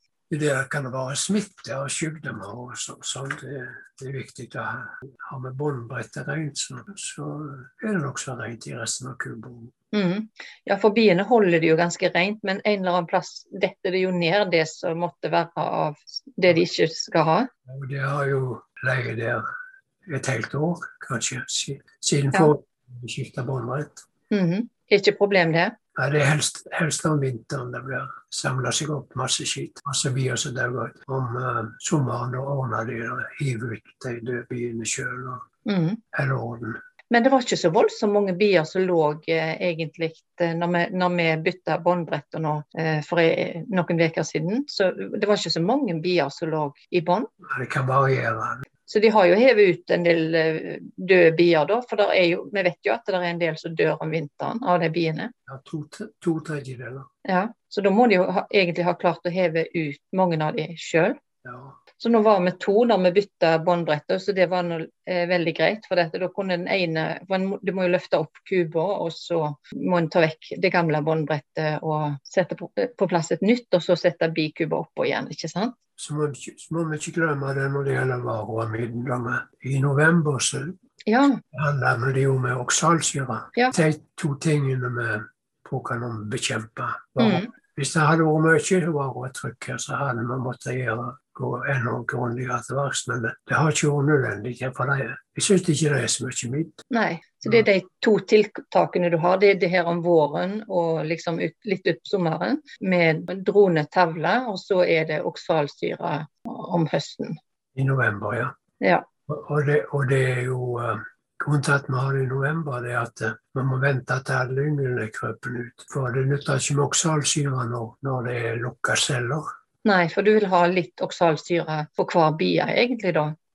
Det kan være smitte og sykdommer og så, sånn. Det, det er viktig å ha, ha med båndbrettet rent, så, så er det nokså rent i resten av kuboen. Mhm. Ja, for biene holder det jo ganske rent, men en eller annen plass detter det jo ned det som måtte være av det de ikke skal ha. Og det har jo ligget der et helt år, kanskje, siden Ja. forrige skifta båndbrett. Mhm. Ikke problem, det. Ja, det er helst, helst om vinteren det blir samla seg opp masse skitt, masse bier som dauer. Om uh, sommeren da ordner de det, hiver ut de døde biene sjøl, mm. eller orden. Men det var ikke så voldsomt mange bier som lå eh, egentlig eh, når vi, når vi bytta båndbrettet nå eh, for noen uker siden. Så det var ikke så mange bier som lå i bånd. Det kan variere. Så de har jo hevet ut en del døde bier, da. For jo, vi vet jo at det er en del som dør om vinteren av de biene. Ja, to, to tredjedeler. Ja, Så da må de jo ha, egentlig ha klart å heve ut mange av de sjøl. Ja. Så nå var vi to da vi bytta båndbrettet, så det var noe, eh, veldig greit. For dette, da kunne den ene Du må jo løfte opp kuba, og så må en ta vekk det gamle båndbrettet og sette på, på, plass et nytt, og så sette bikuba oppå igjen, ikke sant? Så må, så må vi ikke glemme det når det gjelder varoamiden. I november så ja. handler det jo med oksalsyre. Ja. De to tingene vi å bekjempe. Mm. Hvis det hadde vært mye varetrykk her, så hadde vi måttet gjøre gå ennå grundigere til verks. Men det, har ikke vært nødvendig. For det, jeg syns ikke det er så mye mitt. Nei, så det er de to tiltakene du har. Det er det her om våren og liksom ut, litt ut sommeren med dronetavle, og så er det oksalsyre om høsten. I november, ja. ja. Og, det, og det er jo uh, Grunnen til at vi har det i november, det er at uh, vi må vente til alle ynglene er krøpet ut. For det nytter ikke med oksalsyre når, når det er lukka celler. Nei, for du vil ha litt oksalsyre på hver bie, egentlig, da?